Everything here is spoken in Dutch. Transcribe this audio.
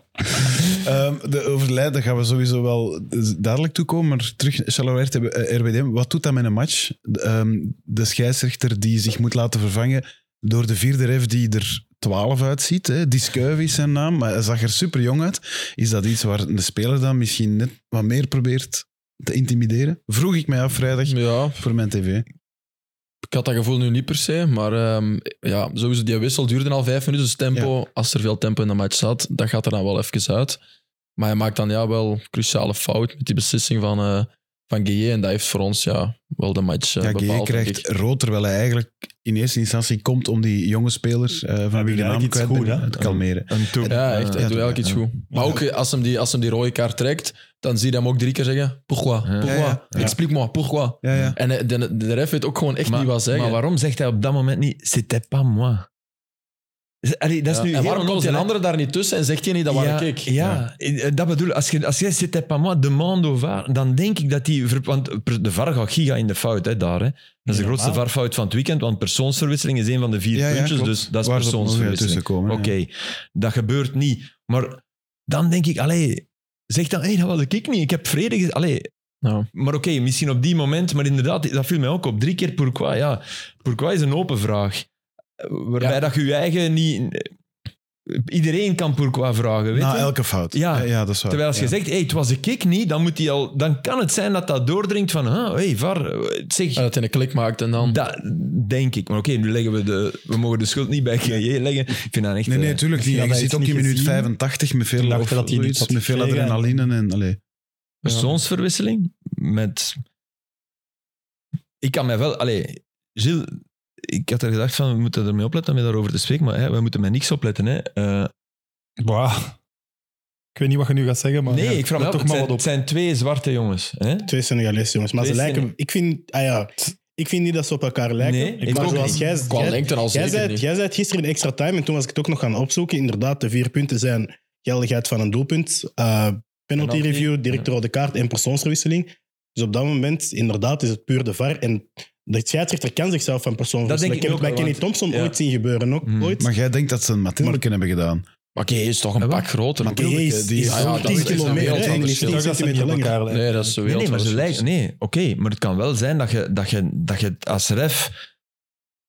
Ehm, de overlijden gaan we sowieso wel dadelijk toekomen. Maar terug, Charleroi RTB eh, RWDM. Wat doet dat met een match? De, ehm, de scheidsrechter die zich moet laten vervangen door de vierde ref die er 12 uitziet. Hè? Discuiv is zijn naam, maar hij zag er super jong uit. Is dat iets waar de speler dan misschien net wat meer probeert te intimideren? Vroeg ik mij af vrijdag Ja, voor mijn tv. ik had dat gevoel nu niet per se, maar ehm, ja, sowieso die wissel duurde al vijf minuten. Dus tempo, als er veel tempo in de match zat, dat gaat er dan wel even uit. Maar hij maakt dan ja, wel een cruciale fout met die beslissing van, eh van Guillet. En dat heeft voor ons ja, wel de match eh, Ja, bepaald. Gueye denk krijgt ik. rood, terwijl hij eigenlijk in eerste instantie komt om die jonge speler eh, van wie de eigenlijk naam iets kwijt goed, ben, hè? te kalmeren. Een toe- Ja, echt. Ja, Eh, hij ja, doet eigenlijk ja. iets goed. Maar ook eh, als hem, die, als hem die rode kaart trekt, dan zie je hem ook drie keer zeggen... Pourquoi? Pourquoi? Ja, ja, ja. Explique-moi, pourquoi? Ja, ja. En eh, de, de ref weet ook gewoon echt niet wat zeggen. maar waarom zegt hij op dat moment niet, c'était pas moi? Z- Allee, dat is Ja. nu en heel waarom komt die constant, andere daar niet tussen en zegt hij niet dat waar ja, ik? Ja, eh, dat bedoel ik. Als, je, als jij c'était pas moi, demande au VAR, dan denk ik dat die... ver- Want per- de VAR gaat giga in de fout, hè, daar. Hè. Dat is de Ja, grootste normaal. VAR-fout van het weekend, want persoonsverwisseling is een van de vier Ja, ja, puntjes, klopt. dus dat is Waar ze op nog uit persoonsverwisseling. tussen komen. Oké, ja. dat gebeurt niet. Maar dan denk ik, allee, zeg dan, hey, dat was ik niet. Ik heb vrede ge- Allee, Ja. maar oké, misschien op die moment, maar inderdaad, dat viel mij ook op. Drie keer pourquoi, ja. Pourquoi is een open vraag. Eh, Waarbij Ja. dat je je eigen niet... Iedereen kan pourquoi vragen, weet Na je? elke fout. Ja. ja dat is waar. Terwijl als je Ja. zegt, hey, het was een kick niet, dan, moet die al, dan kan het zijn dat dat doordringt van, huh, hey, var, eh, zeg... Ehm. En dat hij een klik maakt en dan... Dat denk ik. Maar oké, nu leggen we de... We mogen de schuld niet bij KJ leggen. Ik vind dat echt... Nee, nee, eh, natuurlijk Misschien niet. had Je hij zit iets ook in niet minuut gezien. 85 met veel, Toen dacht of hij dat hij zoiets, niets had met veel gekregen. adrenaline. En, allee. persoonsverwisseling met... Ik kan mij wel... Allee, Gilles, ik had er gedacht van, we moeten ermee opletten met daarover te spreken, maar hè, we moeten met niks opletten. Hè. Eh, Bah. Ik weet niet wat je nu gaat zeggen, maar... nee, ja, ik vraag me let af, toch het maar zijn, wat op. het zijn twee zwarte jongens. Hè? Twee Senegalese jongens. Maar ze Twee lijken... Sene- Ik vind... Ah ja, ik vind niet dat ze op elkaar lijken. Nee, ik maar ook zoals niet. jij... Qua jij- lengte al Jij zeker zei, niet. jij zei het gisteren in extra time en toen was ik het ook nog gaan opzoeken. Inderdaad, de vier punten zijn geldigheid van een doelpunt, eh, penalty Penalty, review, direct rode kaart en persoonsverwisseling. Dus op dat moment, inderdaad, is het puur de VAR. En de scheidsrechter kan zichzelf van persoon Dat denk verwisselen. ik Ik heb het ook bij wel, Kenny Thompson ja. ooit zien gebeuren. Ook, Mhm. Mm. ooit. Maar jij denkt dat ze een Mathilde hebben gedaan. Maar oké, hij is Ah, toch een pak groter. Maar Die tuurlijk, is, die die is is- Ah ja, ook dat 10 is- dat is een kilometer wereld van en is verschil. 10 Ik dacht dat ze niet centimeter op langer. elkaar lijken. Nee, dat is zo Nee, wereld nee, maar van ze verschil. lijken... Nee, oké, maar het kan wel zijn dat je, dat je, dat je, als ref...